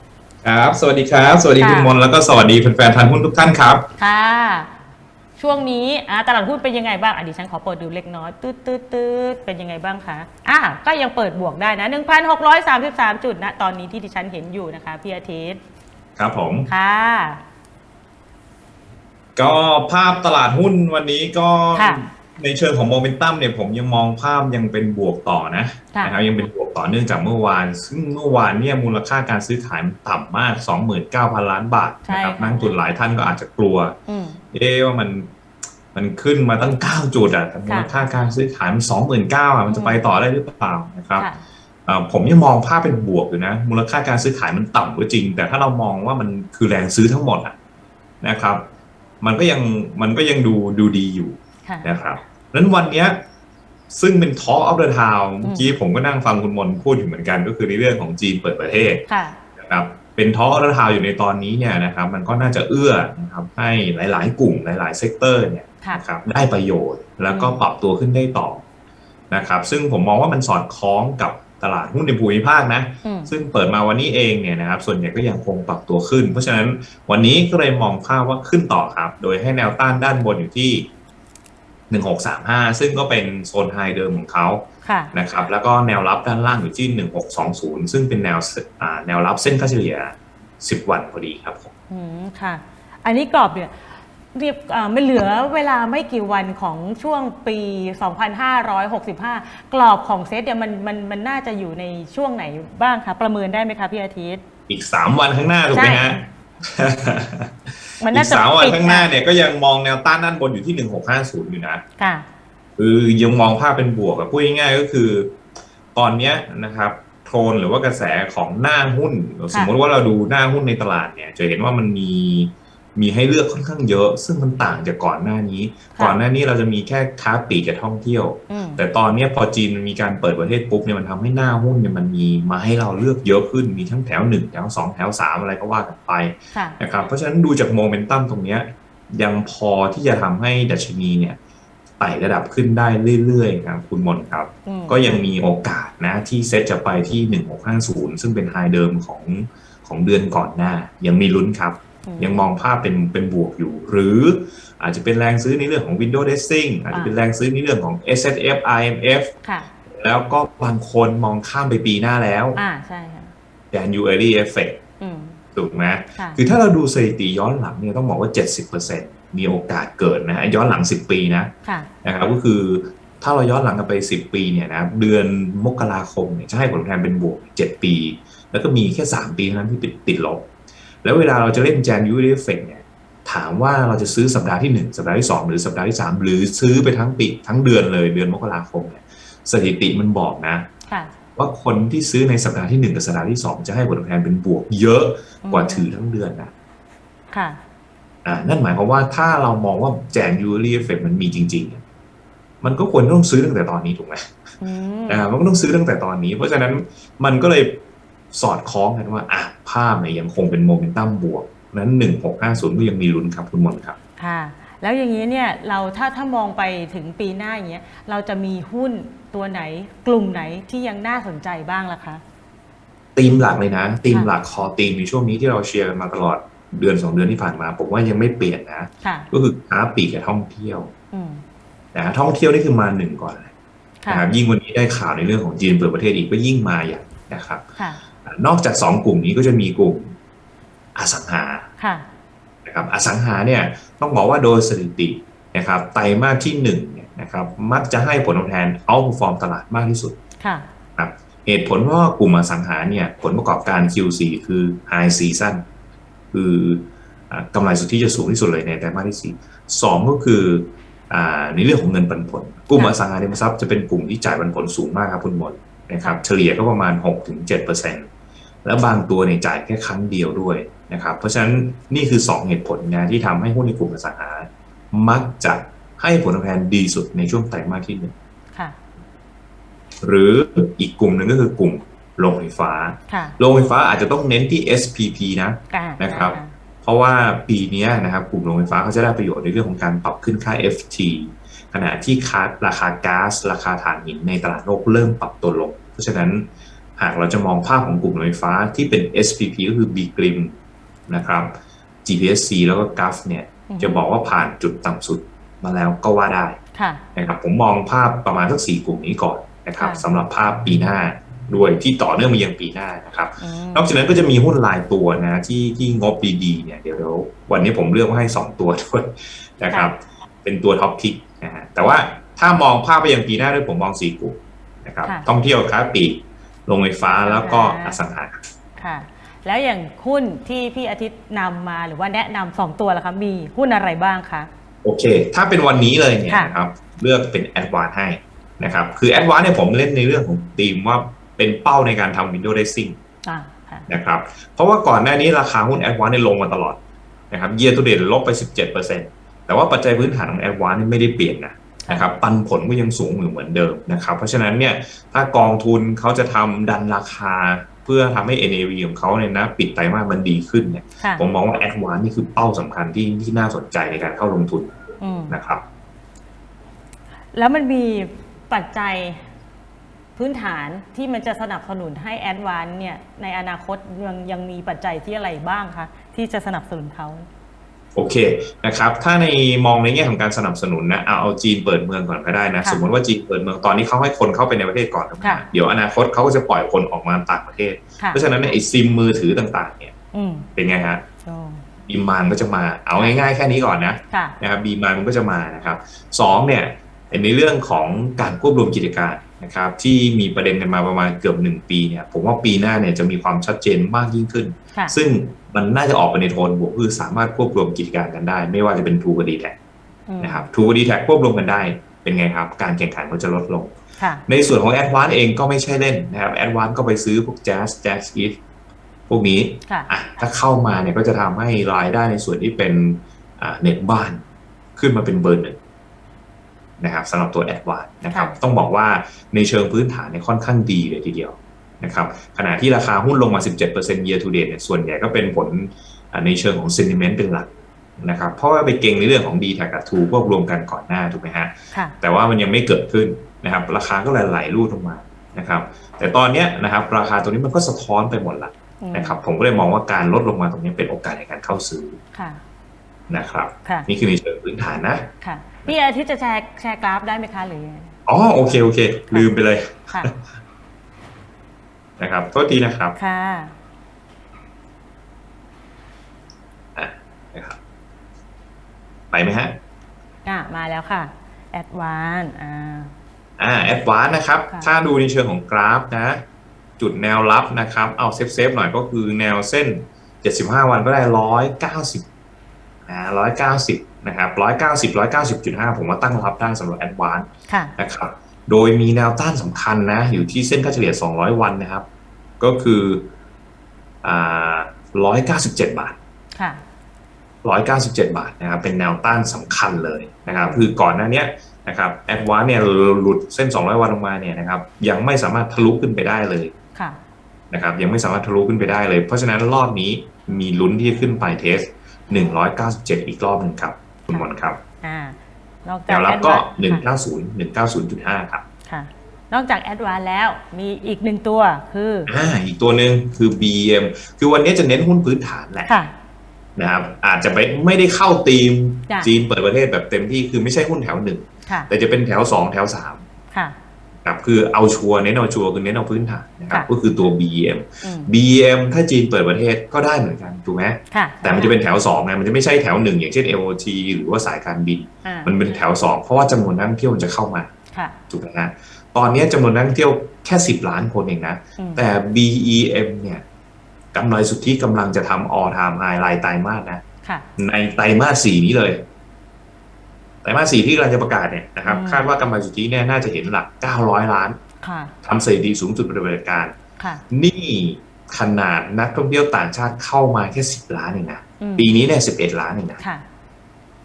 ครับ สวัสดีครับ สวัสดีค่ะคุณมนต์แล้วก็สวัสดีแฟนๆทันหุ้นทุกท่านครับ ค่ะ ช่วงนี้อ่าตลาดหุ้นเป็นยังไงบ้างอะดิฉันขอเปิดดูเล็กน้อยตืดตืดตืดเป็นยังไงบ้างคะอะก็ยังเปิดบวกได้นะ 1,633 จุดนะ ตอนนี้ที่ดิฉันเห็นอยู่นะคะพี่อาทิตย์ ครับผม ค่ะก็ภาพตลาดหุ้นวันนี้ก็ค่ะ ในเชิงของโมเมนตัมเนี่ยผมยังมองภาพยังเป็นบวกต่อนะค่ะนะครับยังเป็นบวกต่อเนื่องจากเมื่อวาน ซึ่งเมื่อวานเนี่ยมูลค่าการซื้อขายมันต่ำมาก 29,000 ล้านบาทนะครับนักลงทุนหลายท่านก็อาจจะกลัว อืม เอ๊ะว่ามันมันขึ้นมาตั้ง 9 จุดอะแต่มูลค่าการซื้อขายมัน29,000อะมันจะไปต่อได้หรือเปล่านะครับ ค่ะ เอ่อผมยังมองภาพเป็นบวกอยู่นะ มูลค่าการซื้อขายมันต่ำก็จริง แต่ถ้าเรามองว่ามันคือแรงซื้อทั้งหมดอะนะครับ มันก็ยังมันก็ยังดูดูดีอยู่ค่ะ นะครับ นั้นวันเนี้ยซึ่งเป็นทอ l อ of the town อืมเมื่อกี้ผมก็นั่งฟังคุณมนต์พูดอยู่เหมือนกัน ก็คือในเรื่องของจีนเปิดประเทศค่ะนะครับเป็นทอ l อ of the town อยู่ในตอนนี้เนี่ยนะครับมันก็น่าจะเอื้อนะครับให้หลาย ๆ กลุ่มหลาย ๆ เซกเตอร์เนี่ยค่ะนะครับได้ประโยชน์แล้วก็อืมปรับตัวขึ้นได้ต่อนะครับซึ่งผมมองว่ามันสอดคล้องกับตลาดหุ้นในภูมิภาคนะอืมซึ่งเปิดมาวันนี้เองเนี่ยนะครับ ส่วนใหญ่ก็ยังคงปรับตัวขึ้น เพราะฉะนั้นวันนี้ก็เลยมองภาพว่าขึ้นต่อครับ โดยให้แนวต้านด้านบนอยู่ที่ 1635 ซึ่งก็เป็นโซนไฮเดิมของเขาค่ะนะครับแล้วก็แนวรับด้านล่างอยู่ที่ 1620 ซึ่งเป็นแนวอ่าแนวรับเส้นค่าเฉลี่ย 10 วันพอดีครับผมอืมค่ะ อันนี้กรอบเนี่ยเรียบอ่าไม่เหลือเวลาไม่กี่วันของช่วงปี 2565 กรอบของเซตเนี่ยมันมันมันน่าจะอยู่ในช่วงไหนบ้างคะประเมินได้ไหมคะพี่อาทิตย์ อีก 3 วันข้างหน้าถูกไหมฮะ มันอีน่ากจะสามวันปิดข้างหน้าเนี่ยก็ยังมองแนวต้านด้านบนอยู่ที่1650อยู่นะค่ะคือยังมองภาพเป็นบวกอะพูดง่ายๆก็คือ ตอนเนี้ยนะครับโทนหรือว่ากระแสของหน้าหุ้น สมมติว่าเราดูหน้าหุ้นในตลาดเนี่ย จะเห็นว่ามันมี มีให้เลือกค่อนข้างเยอะ ซึ่งมันต่างจากก่อนหน้านี้ค่ะก่อนหน้านี้เราจะมีแค่ค้าปลีกกับท่องเที่ยวอืมแต่ตอนเนี้ยพอจีนมันมีการเปิดประเทศปุ๊บเนี่ยมันทำให้หน้าหุ้นเนี่ยมันมีมาให้เราเลือกเยอะขึ้นมีทั้งแถวหนึ่งแถวสองแถวสามอะไรก็ว่ากันไปค่ะนะครับเพราะฉะนั้นดูจากโมเมนตัมตรงเนี้ยยังพอที่จะทำให้ดัชนีเนี่ยไต่ระดับขึ้นได้เรื่อยๆครับคุณมนครับอืมก็ยังมีโอกาสนะที่เซ็ตจะไปที่ 1650 ซึ่งเป็นไฮเดิมของของเดือนก่อนหน้ายังมีลุ้นครับ ยังมองภาพเป็นเป็นบวกอยู่ หรืออาจจะเป็นแรงซื้อในเรื่องของ Windows Dressing อาจจะเป็นแรงซื้อในเรื่องของ S F I M F ค่ะแล้วก็บางคนมองข้ามไปปีหน้าแล้วอ่าใช่ค่ะ January Effect อืมถูกไหมค่ะคือถ้าเราดูสถิติย้อนหลังเนี่ยต้องบอกว่า 70%มีโอกาสเกิดนะฮะย้อนหลัง 10 ปีนะค่ะนะครับก็คือถ้าเราย้อนหลังกันไป 10 ปีเนี่ยนะเดือนมกราคมเนี่ยจะให้ผลตอบแทนเป็นบวก 7 ปี แล้วก็มีแค่ 3 ปีเท่านั้นที่ติดติดลบ แล้วเวลาเราจะเล่น January Effect เนี่ยถามว่าเราจะซื้อสัปดาห์ที่ 1 สัปดาห์ที่ 2 หรือสัปดาห์ที่ 3 หรือซื้อไปทั้งปีทั้งเดือนเลยเดือนมกราคมเนี่ยสถิติมันบอกนะค่ะว่าคนที่ซื้อในสัปดาห์ที่ 1 กับสัปดาห์ที่ 2 จะให้ผลตอบแทนเป็นบวกเยอะกว่าถือทั้งเดือนนะค่ะอ่านั่นหมายความว่าถ้าเรามองว่าแจนยูรี่เอฟเฟกมันมีจริงๆเนี่ยมันก็ควรต้องซื้อตั้งแต่ตอนนี้ถูกไหมอืมอ่ามันก็ต้องซื้อตั้งแต่ตอนนี้ เพราะฉะนั้นมันก็เลยสอดคล้องกันว่าอะ ภาพเนี่ยยังคงเป็นโมเมนตัมบวกนั้นหนึ่งหกห้าศูนย์ก็ยังมีลุ้นครับคุณมนต์ครับค่ะแล้วอย่างนี้เนี่ยเราถ้าถ้ามองไปถึงปีหน้าอย่างเงี้ยเราจะมีหุ้นตัวไหนกลุ่มไหนที่ยังน่าสนใจบ้างล่ะคะธีมหลักเลยนะธีมหลักคอธีมในช่วงนี้ที่เราเชียร์กันมาตลอดเดือนสองเดือนที่ผ่านมาผมว่ายังไม่เปลี่ยนนะค่ะก็คือค้าปลีกกับท่องเที่ยวอืมนะท่องเที่ยวนี่คือมาหนึ่งก่อนเลยค่ะนะครับยิ่งวันนี้ได้ข่าวในเรื่องของจีนเปิดประเทศอีกก็ยิ่งมาอย่างนะครับค่ะ นอกจากสองกลุ่มนี้ก็จะมีกลุ่มอสังหาค่ะนะครับอสังหาเนี่ยต้องบอกว่าโดยสถิตินะครับไตรมาสที่1เนี่ยนะครับมักจะให้ผลตอบแทนเอาฟอร์มตลาดมากที่สุดค่ะครับเหตุผลเพราะว่ากลุ่มอสังหาเนี่ยผลประกอบการ Q4 คือ High Season คืออ่ากำไรสุทธิจะสูงที่สุดเลยในไตรมาสที่ 4 2 ก็คืออาในเรื่องของเงินปันผล กลุ่มค่ะอสังหาริมทรัพย์จะเป็นกลุ่มที่จ่ายปันผลสูงมากครับคุณมนต์นะครับเฉลี่ยก็ประมาณ 6-7% แล้วบางตัวเนี่ยจ่ายแค่ครั้งเดียวด้วยนะครับ เพราะฉะนั้นนี่คือ 2 เหตุผลนะที่ทำให้หุ้นในกลุ่มอสังหา มักจะให้ผลตอบแทนดีสุดในช่วงไตรมาสที่หนึ่งค่ะหรืออีกกลุ่มหนึ่งก็คือกลุ่มโรงไฟฟ้าค่ะโรงไฟฟ้าอาจจะต้องเน้นที่ SPP นะอ่านะครับ เพราะว่าปีเนี้ยนะครับกลุ่มโรงไฟฟ้าเขาจะได้ประโยชน์ในเรื่องของการปรับขึ้นค่า FT ขณะที่ค่าราคาก๊าซราคาถ่านหินในตลาดโลกเริ่มปรับตัวลง เพราะฉะนั้น หากเราจะมองภาพของกลุ่มรถไฟฟ้าที่เป็น SPP ก็คือ B g r i m นะครับ GPSC แล้วก็ GUF เนี่ยอือฮึจะบอกว่าผ่านจุดต่ำสุดมาแล้วก็ว่าได้ค่ะนะครับผมมองภาพประมาณสักสี่กลุ่มนี้ก่อนนะครับค่ะสำหรับภาพปีหน้าด้วยที่ต่อเนื่องมายังปีหน้านะครับอืมนอกจากนั้นก็จะมีหุ้นรายตัวนะที่ที่งบดีๆเนี่ยเดี๋ยวเดี๋ยววันนี้ผมเลือกมาให้ 2 ตัวด้วยนะครับ เป็นตัวท็อปพิกนะฮะแต่ว่าถ้ามองภาพไปยังปีหน้าด้วยผมมอง4กลุ่มนะครับค่ะท่องเที่ยวค้าปลีก โรงไฟฟ้าแล้วก็อสังหาค่ะ แล้วอย่างหุ้นที่พี่อาทิตย์นำมาหรือว่าแนะนำสองตัวล่ะคะมีหุ้นอะไรบ้างคะโอเค ถ้าเป็นวันนี้เลยเนี่ยค่ะนะครับเลือกเป็นแอดวานให้นะครับคือแอดวานเนี่ยผมเล่นในเรื่องของธีมว่าเป็นเป้าในการทำ Windows Racing อ่าค่ะนะครับเพราะว่าก่อนหน้านี้ราคาหุ้นแอดวานเนี่ยลงมาตลอดนะครับเยียร์ตัวเด่นลบไป 17%แต่ว่าปัจจัยพื้นฐานของแอดวานนี่ไม่ได้เปลี่ยนนะ นะครับปันผลก็ยังสูงอยู่เหมือนเดิมนะครับเพราะฉะนั้นเนี่ยถ้ากองทุนเขาจะทำดันราคาเพื่อทำให้ NAV ของเขาเนี่ยนะปิดไตรมาสมันดีขึ้นเนี่ยค่ะผมมองว่าแอดวานนี่คือเป้าสำคัญที่ที่น่าสนใจในการเข้าลงทุนอืมนะครับ แล้วมันมีปัจจัยพื้นฐานที่มันจะสนับสนุนให้แอดวานเนี่ยในอนาคตยังยังมีปัจจัยที่อะไรบ้างคะที่จะสนับสนุนเขา โอเคนะครับ ถ้าในมองในแง่ของการสนับสนุนนะเอาเอาจีนเปิดเมืองก่อนก็ได้นะค่ะสมมติว่าจีนเปิดเมืองตอนนี้เขาให้คนเข้าไปในประเทศก่อนถูกไหมค่ะเดี๋ยวอนาคตเขาก็จะปล่อยคนออกมาต่างประเทศค่ะเพราะฉะนั้นเนี่ยไอ้ซิมมือถือต่าง ๆ เนี่ยอืมเป็นไงฮะโอ้บีมานก็จะมาเอาง่ายๆแค่นี้ก่อนนะค่ะนะครับบีมานมันก็จะมานะครับสองเนี่ยในเรื่องของการควบรวมกิจการ นะครับที่มีประเด็นกันมาประมาณเกือบหนึ่งปีเนี่ยผมว่าปีหน้าเนี่ยจะมีความชัดเจนมากยิ่งขึ้นค่ะซึ่งมันน่าจะออกไปในโทนบวกคือสามารถควบรวมกิจการกันได้ ไม่ว่าจะเป็นทูกับดีแท็อืมนะครับทูกับดีแท็ควบรวมกันได้เป็นไงครับ การแข่งขันก็จะลดลงค่ะในส่วนของ a d v a n c e เองก็ไม่ใช่เล่นนะครับ a d v a n c e ก็ไปซื้อพวก Jazz Jazz e a t พวกนี้ค่ะอะถ้าเข้ามาเนี่ยก็จะทำให้รายได้ในส่วนที่เป็นอ่าเน็ตบ้านขึ้นมาเป็นเบอร์หนึ่ง นะครับสำหรับตัว a d v a n c e นะครับค่ะต้องบอกว่าในเชิงพื้นฐานเนี่ยค่อนข้างดีเลยทีเดียวนะครับขณะที่ราคาหุ้นลงมา 17% year to date เนี่ยส่วนใหญ่ก็เป็นผลอ่าในเชิงของ sentiment เป็นหลักนะครับเพราะว่าไปเก่งในเรื่องของ d t แทกับ True ควบรวมกันก่อนหน้าถูกไหมฮะค่ะแต่ว่ามันยังไม่เกิดขึ้นนะครับราคาก็ไหลๆรูดลงมานะครับแต่ตอนเนี้ยนะครับราคาตรงนี้มันก็สะท้อนไปหมดละอืมนะครับผมก็เลยมองว่าการลดลงมาตรงนี้เป็นโอกาสในการเข้าซื้อค่ะนะครับค่ะนี่คือในเชิงพื้นฐานนะค่ะ พี่อาทิตย์จะแชร์แชร์กราฟได้ไหมคะหรือยังไงอ๋อโอเคโอเค ลืมไปเลยค่ะนะครับโทษทีนะครับค่ะอะนะครับไปไหมฮะอะมาแล้วค่ะแอดวานอ่าอ่าแอดวานนะครับค่ะถ้าดูในเชิงของกราฟนะ จุดแนวรับนะครับ เอาเซฟเซฟๆหน่อยก็คือแนวเส้น 75 วันก็ได้ 190นะ190 นะครับ190 190.5ผมว่าตั้งรับได้สำหรับแอดวานค่ะนะครับ โดยมีแนวต้านสำคัญนะ อยู่ที่เส้นค่าเฉลี่ย200วันนะครับ ก็คืออ่า197บาทค่ะ197บาทนะครับ เป็นแนวต้านสำคัญเลยนะครับ คือก่อนหน้าเนี้ยนะครับแอดวานเนี่ยหลุดเส้น200วันลงมาเนี่ยนะครับ ยังไม่สามารถทะลุขึ้นไปได้เลยค่ะนะครับยังไม่สามารถทะลุขึ้นไปได้เลย เพราะฉะนั้นรอบนี้มีลุ้นที่จะขึ้นไปเทส 197 อีกรอบหนึ่งครับ คุณมนครับอ่านอกแนจากวรับก็ Advance ค่ะ190 190.5ครับค่ะ นอกจากแอดวานแล้วมีอีกหนึ่งตัวคืออ่าอีกตัวหนึ่งคือ BM คือวันนี้จะเน้นหุ้นพื้นฐานแหละค่ะนะครับอาจจะไปไม่ได้เข้าธีมจ้ะจีนเปิดประเทศแบบเต็มที่คือไม่ใช่หุ้นแถวหนึ่งค่ะแต่จะเป็นแถวสองแถวสาม ค่ะครับคือเอาชัวร์เน้นเอาชัวร์คือเน้นเอาพื้นฐานนะครับค่ะก็คือตัว BM อืม BM ถ้าจีนเปิดประเทศก็ได้เหมือนกันถูกไหมค่ะแต่มันจะเป็นแถว2ไงมันจะไม่ใช่แถวหนึ่งอย่างเช่น LOT หรือว่าสายการบินอ่ามันเป็นแถว 2 เพราะว่าจำนวนนักท่องเที่ยวมันจะเข้ามาค่ะถูกไหมฮะตอนนี้จำนวนนักท่องเที่ยวแค่ 10 ล้านคนเองนะอืมแต่ BEM เนี่ยกำไรสุทธิกำลังจะทำ all time high รายไตรมาสนะค่ะในไตรมาสสี่นี้เลย ไตรมาสสี่ที่กำลังจะประกาศเนี่ยนะครับอืมคาดว่ากำไรสุทธิเนี่ยน่าจะเห็นหลัก 900 ล้านค่ะทำสถิติสูงสุดปฏิบัติการค่ะนี่ขนาดนักท่องเที่ยวต่างชาติเข้ามาแค่10ล้านเองนะอืมปีนี้เนี่ย11ล้านเองนะค่ะ